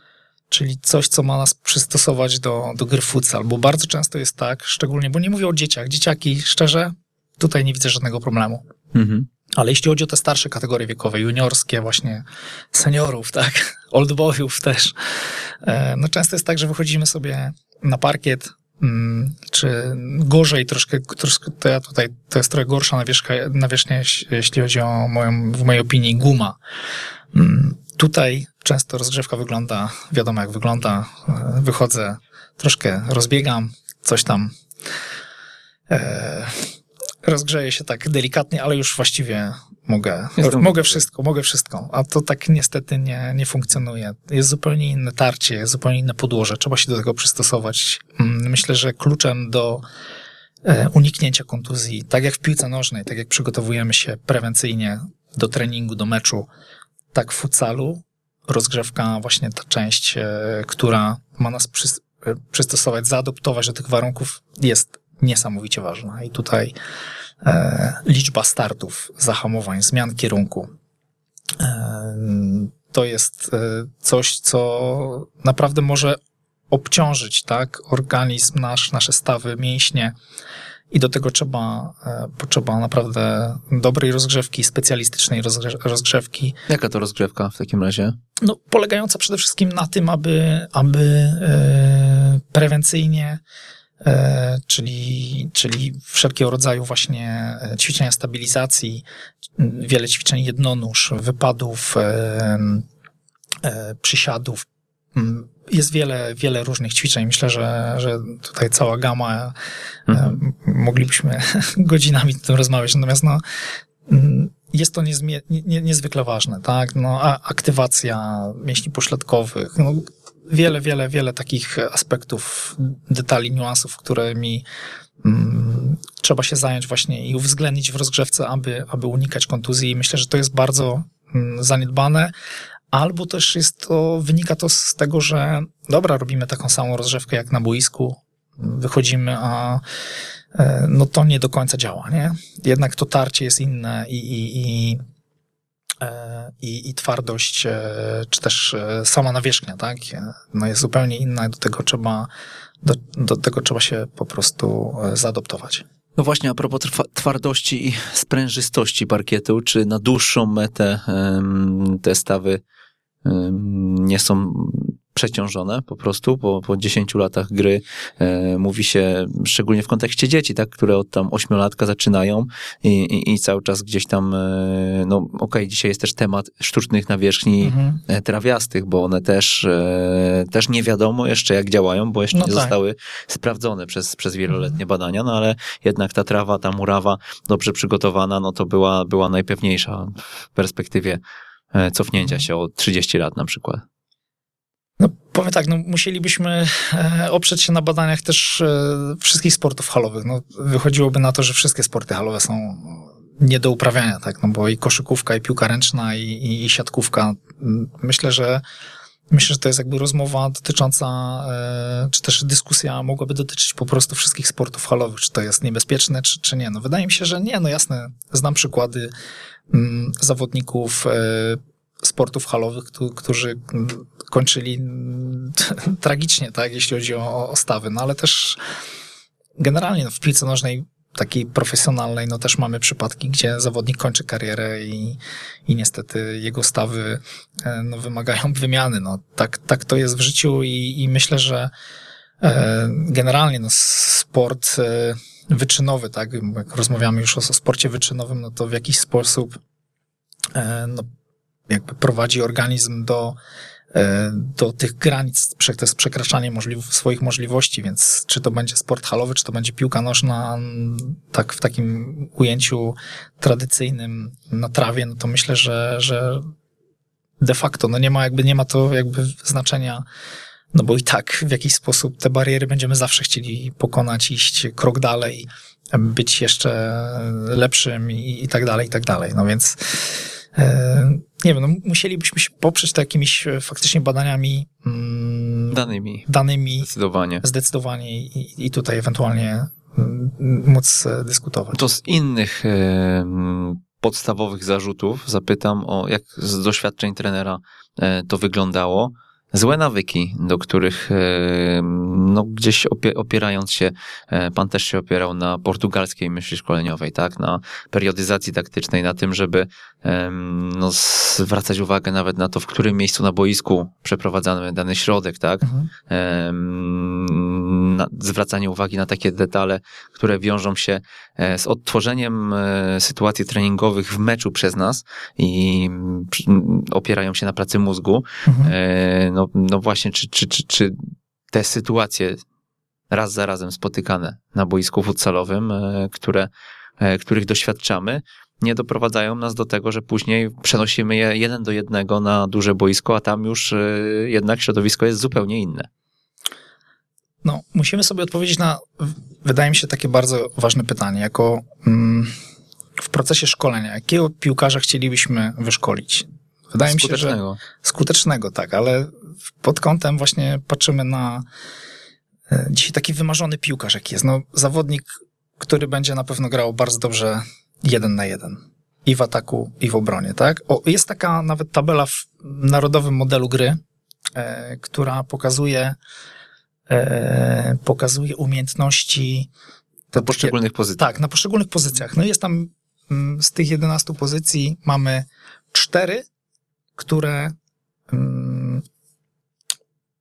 Czyli coś, co ma nas przystosować do, do gry futsal, bo bardzo często jest tak, szczególnie, bo nie mówię o dzieciach. Dzieciaki, szczerze, tutaj nie widzę żadnego problemu. Mhm. Ale jeśli chodzi o te starsze kategorie wiekowe, juniorskie, właśnie seniorów, tak, oldboyów też, e, no często jest tak, że wychodzimy sobie na parkiet, mm, czy gorzej troszkę, troszkę to ja tutaj, to jest trochę gorsza nawierzchnia, nawierzchnia jeśli chodzi o moją, w mojej opinii, guma. Tutaj często rozgrzewka wygląda, wiadomo jak wygląda, e, wychodzę, troszkę rozbiegam, coś tam e, rozgrzeję się tak delikatnie, ale już właściwie mogę, mogę wszystko, mogę wszystko, a to tak niestety nie, nie funkcjonuje. Jest zupełnie inne tarcie, jest zupełnie inne podłoże, trzeba się do tego przystosować. Mm, myślę, że kluczem do e, uniknięcia kontuzji, tak jak w piłce nożnej, tak jak przygotowujemy się prewencyjnie do treningu, do meczu, tak w futsalu, rozgrzewka, właśnie ta część, e, która ma nas e, przystosować, zaadoptować do tych warunków, jest niesamowicie ważna. I tutaj e, liczba startów, zahamowań, zmian kierunku. E, to jest e, coś, co naprawdę może obciążyć tak, organizm nasz, nasze stawy, mięśnie. I do tego trzeba, e, potrzeba naprawdę dobrej rozgrzewki, specjalistycznej rozgrzewki. Jaka to rozgrzewka w takim razie? No, polegająca przede wszystkim na tym, aby, aby e, prewencyjnie E, czyli, czyli wszelkiego rodzaju właśnie e, ćwiczenia stabilizacji, wiele ćwiczeń jednonóż, wypadów, e, przysiadów. Jest wiele, wiele różnych ćwiczeń. Myślę, że, że tutaj cała gama, mhm. moglibyśmy godzinami o tym rozmawiać. Natomiast no, jest to niezmie, nie, niezwykle ważne, tak? No, aktywacja mięśni pośladkowych, no, wiele, wiele, wiele takich aspektów, detali, niuansów, którymi mm, trzeba się zająć właśnie i uwzględnić w rozgrzewce, aby, aby unikać kontuzji. Myślę, że to jest bardzo mm, zaniedbane. Albo też jest to, wynika to z tego, że dobra, robimy taką samą rozgrzewkę jak na boisku, wychodzimy, a e, no to nie do końca działa, nie? Jednak to tarcie jest inne i, i, i e, i, i twardość, e, czy też sama nawierzchnia, tak, no jest zupełnie inna i do tego trzeba, do, do tego trzeba się po prostu zaadoptować. No właśnie, a propos twardości i sprężystości parkietu, czy na dłuższą metę te stawy nie są przeciążone po prostu po, po 10 latach gry. E, mówi się, szczególnie w kontekście dzieci, tak, które od tam 8 latka zaczynają i, i, i cały czas gdzieś tam, e, no okej, okay, dzisiaj jest też temat sztucznych nawierzchni Mhm. e, trawiastych, bo one też, e, też nie wiadomo jeszcze jak działają, bo jeszcze No nie tak. zostały sprawdzone przez, przez wieloletnie badania, no ale jednak ta trawa, ta murawa dobrze przygotowana, no to była, była najpewniejsza w perspektywie cofnięcia się o 30 lat na przykład. No, powiem tak, no, musielibyśmy e, oprzeć się na badaniach też e, wszystkich sportów halowych. No, wychodziłoby na to, że wszystkie sporty halowe są nie do uprawiania, tak? No bo i koszykówka, i piłka ręczna, i, i, i siatkówka. Myślę, że myślę, że to jest jakby rozmowa dotycząca, e, czy też dyskusja mogłaby dotyczyć po prostu wszystkich sportów halowych, czy to jest niebezpieczne, czy, czy nie. No wydaje mi się, że nie, no jasne, znam przykłady zawodników e, sportów halowych, któ- którzy mm, kończyli mm, tragicznie, tak, jeśli chodzi o, o stawy, no ale też generalnie no, w piłce nożnej takiej profesjonalnej, no też mamy przypadki, gdzie zawodnik kończy karierę i, i niestety jego stawy e, no, wymagają wymiany. No, tak, tak to jest w życiu i, i myślę, że e, generalnie no, sport e, wyczynowy, tak, jak rozmawiamy już o, o sporcie wyczynowym, no to w jakiś sposób e, no, jakby prowadzi organizm do, e, do tych granic, to jest przekraczanie możliw- swoich możliwości, więc czy to będzie sport halowy, czy to będzie piłka nożna, tak w takim ujęciu tradycyjnym na trawie, no to myślę, że, że de facto, no nie ma jakby, nie ma to jakby znaczenia, no bo i tak w jakiś sposób te bariery będziemy zawsze chcieli pokonać, iść krok dalej, być jeszcze lepszym i, i tak dalej, i tak dalej. No więc e, nie wiem, no musielibyśmy się poprzeć to jakimiś e, faktycznie badaniami, mm, Danymi, danymi zdecydowanie. zdecydowanie i, i tutaj ewentualnie mm, móc e, dyskutować. To z innych em, podstawowych zarzutów zapytam o, jak z doświadczeń trenera e, to wyglądało. Złe nawyki, do których em, no, gdzieś opie, opierając się, e, pan też się opierał na portugalskiej myśli szkoleniowej, tak, na periodyzacji taktycznej, na tym, żeby no, zwracać uwagę nawet na to, w którym miejscu na boisku przeprowadzamy dany środek, tak, Mhm. Na, zwracanie uwagi na takie detale, które wiążą się e, z odtworzeniem e, sytuacji treningowych w meczu przez nas i mm, przy- m, opierają się na pracy mózgu. Mhm. E, No, no właśnie, czy, czy, czy, czy te sytuacje raz za razem spotykane na boisku futsalowym, które, których doświadczamy, nie doprowadzają nas do tego, że później przenosimy je jeden do jednego na duże boisko, a tam już jednak środowisko jest zupełnie inne. No, musimy sobie odpowiedzieć na, wydaje mi się, takie bardzo ważne pytanie. Jako mm, w procesie szkolenia, jakiego piłkarza chcielibyśmy wyszkolić? Wydaje mi się, że Skutecznego. skutecznego, tak, ale pod kątem właśnie patrzymy na e, dzisiaj taki wymarzony piłkarz, jaki jest. No, zawodnik, który będzie na pewno grał bardzo dobrze jeden na jeden. I w ataku, i w obronie, tak? O, jest taka nawet tabela w narodowym modelu gry, e, która pokazuje, e, pokazuje umiejętności Na poszczególnych pozycjach. tak, na poszczególnych pozycjach. No jest tam mm, z tych 11 pozycji mamy cztery, które mm,